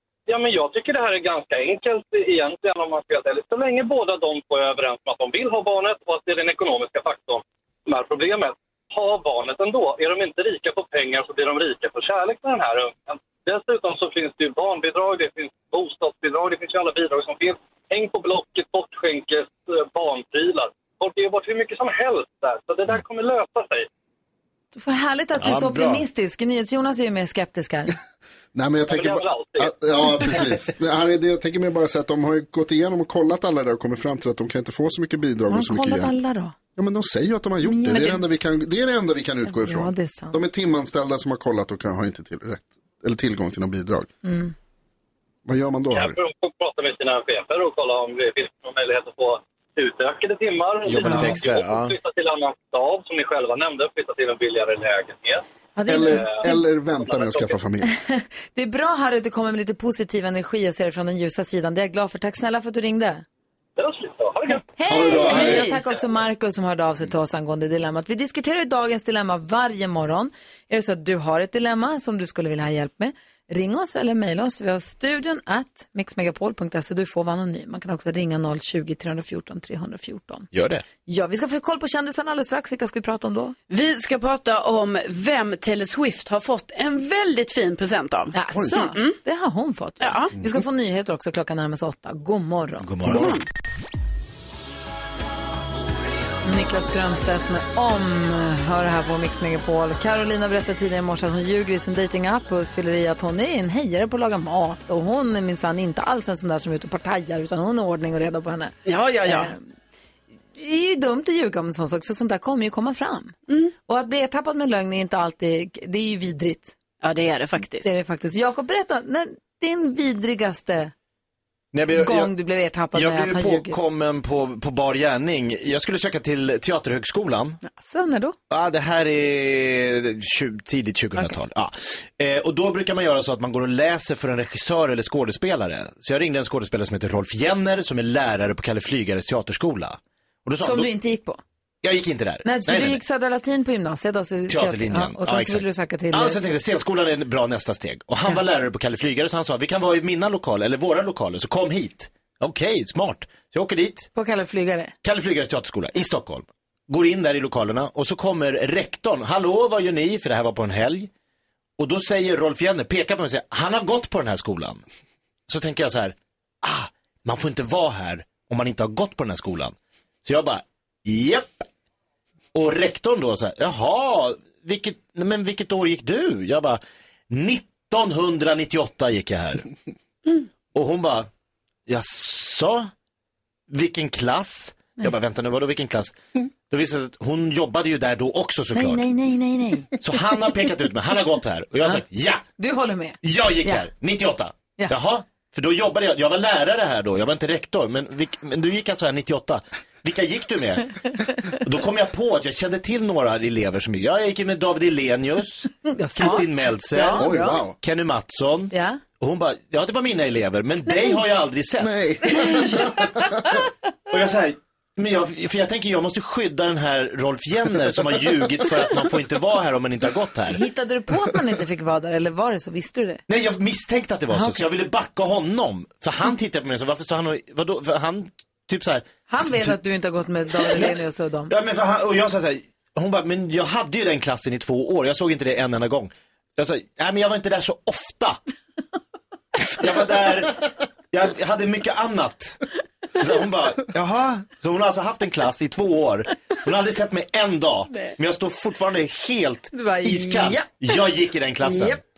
Ja, men jag tycker det här är ganska enkelt egentligen om man ska vara ärlig. Så länge båda de två är överens om att de vill ha barnet och att det är den ekonomiska faktorn som är problemet. Ha barnet ändå. Är de inte rika på pengar så blir de rika på kärlek med den här ungen. Dessutom så finns det ju barnbidrag, det finns bostadsbidrag, det finns ju alla bidrag som finns. Häng på Blocket, bortskänkes, eh, barnprylar. Folk ger bort hur mycket som helst där, så det där kommer lösa sig. Det var härligt att du är Ja, så bra. optimistisk. NyhetsJonas är ju mer skeptisk här. Nej, men jag tänker det är bara... väl Ja, alltid. ja, precis. Men Harry, det, jag tänker mer bara så att de har ju gått igenom och kollat alla där och kommit fram till att de kan inte få så mycket bidrag Har och så de mycket kollat hjälp. alla då? Ja, men de säger ju att de har gjort det. Det är det, enda vi kan, det är det enda vi kan utgå ifrån. det är sant. De är timanställda som har kollat och kan, har inte till, rätt, eller tillgång till något bidrag. Mm. Vad gör man då? Ja, Harry? för de får prata med sina chefer och kolla om det finns någon möjlighet att få utökade timmar. Jobba lite extra, ja. Flytta till annan stad, som ni själva nämnde. Flytta till en billigare lägenhet. Ja, det, är, Eller, eller vänta med att skaffa familj. det är bra Harry att du kommer med lite positiv energi och ser det från den ljusa sidan. Det är jag glad för. Tack snälla för att du ringde. Det var slut då. Ha det gött! Hej! Hej! Och tack också Markus som hörde av sig till oss angående dilemmat. Vi diskuterar ju dagens dilemma varje morgon. Är det så att du har ett dilemma som du skulle vilja ha hjälp med, ring oss eller mejla oss. Vi har studion at mixmegapol.se. Du får vara anonym. Man kan också ringa 020-314 314. Gör det. Ja, vi ska få koll på kändisarna alldeles strax. Vilka ska vi prata om då? Vi ska prata om vem Taylor Swift har fått en väldigt fin present av. Alltså, det har hon fått. ja. Ja. Vi ska få nyheter också klockan närmar sig åtta. God morgon. God morgon. Niklas Strömstedt med Om hör här på Mix Megapol. Carolina berättade tidigare i morse att hon ljuger i sin datingapp och fyller i att hon är en hejare på att laga mat och hon är minsann inte alls en sån där som är ute och partajar utan hon är ordning och reda på henne. Eh, Ja, ja, ja. Det är ju dumt att ljuga om en sån sak för sånt där kommer ju komma fram. Mm. Och att bli ertappad med lögn är inte alltid, det är ju vidrigt. Ja, det är det faktiskt. Det är det faktiskt. Jakob, berätta, när, din vidrigaste Nej, men jag- gång jag- du blev ertappad Jag med att blev ha ljugit? påkommen på, på bar gärning. Jag skulle söka till Teaterhögskolan. Så när då? Ja, det här är tju- tidigt 2000-tal. Ja. Eh, och då brukar man göra så att man går och läser för en regissör eller skådespelare. Så jag ringde en skådespelare som heter Rolf Jenner som är lärare på Kalle Flygares teaterskola. Och då sa Som han, du då, inte gick på? jag gick inte där. Nej, för du gick Södra Latin på gymnasiet. Alltså, Teaterlinjen. Ja, och sen så exakt. ville du söka till... Ja, sen tänkte jag, scenskolan är en bra nästa steg. Och han var lärare på Kalle Flygare så han sa, vi kan vara i mina lokaler, eller våra lokaler, så kom hit. Okej, smart. Så jag åker dit, På Kalle Flygare. Kalle Flygares teaterskola i Stockholm. Går in där i lokalerna och så kommer rektorn. Hallå, vad gör ni? För det här var på en helg. Och då säger Rolf Jenner, pekar på mig och säger, han har gått på den här skolan. Så tänker jag så här, ah, man får inte vara här om man inte har gått på den här skolan. Så jag bara, japp. Och rektorn då så här, jaha, vilket, nej, men vilket år gick du? Jag bara, 1998 gick jag här. Och hon bara, jaså? Vilken klass? Jag bara, vänta nu, vadå vilken klass? Då visade det sig att hon jobbade ju där då också såklart. Nej, nej, nej, nej. Så han har pekat ut mig, han har gått här. Och jag har sagt, ja, Du håller med. jag gick Ja. här, 98. Ja. Jaha, för då jobbade jag, jag var lärare här då, jag var inte rektor, men, vilk, men du gick alltså här 98. Vilka gick du med? Och då kom jag på att jag kände till några elever som, ja, jag gick med David Elenius, Jag sa. Kristin Meltzer, Ja, Oj, wow. Kenny Mattsson. Ja. Och hon bara, ja det var mina elever, men dig har jag aldrig sett. Nej, Och jag säger, men jag, för jag tänker jag måste skydda den här Rolf Jenner som har ljugit för att man får inte vara här om man inte har gått här. Hittade du på att man inte fick vara där eller var det så? Visste du det? Nej, jag misstänkte att det var så, så jag ville backa honom. För han tittade på mig och sa, varför står han och, vadå, för han, typ så här. Han vet att du inte har gått med David Hellenius och dem. Ja, men för han, och jag sa så här, hon bara, men jag hade ju den klassen i två år, jag såg inte det en enda gång. Jag sa, nej men jag var inte där så ofta. jag var där, jag hade mycket annat. Så hon bara, jaha? Så hon har alltså haft en klass i två år. Hon har aldrig sett mig en dag, men jag står fortfarande helt Du bara, iskall. ja. Jag gick i den klassen. Japp.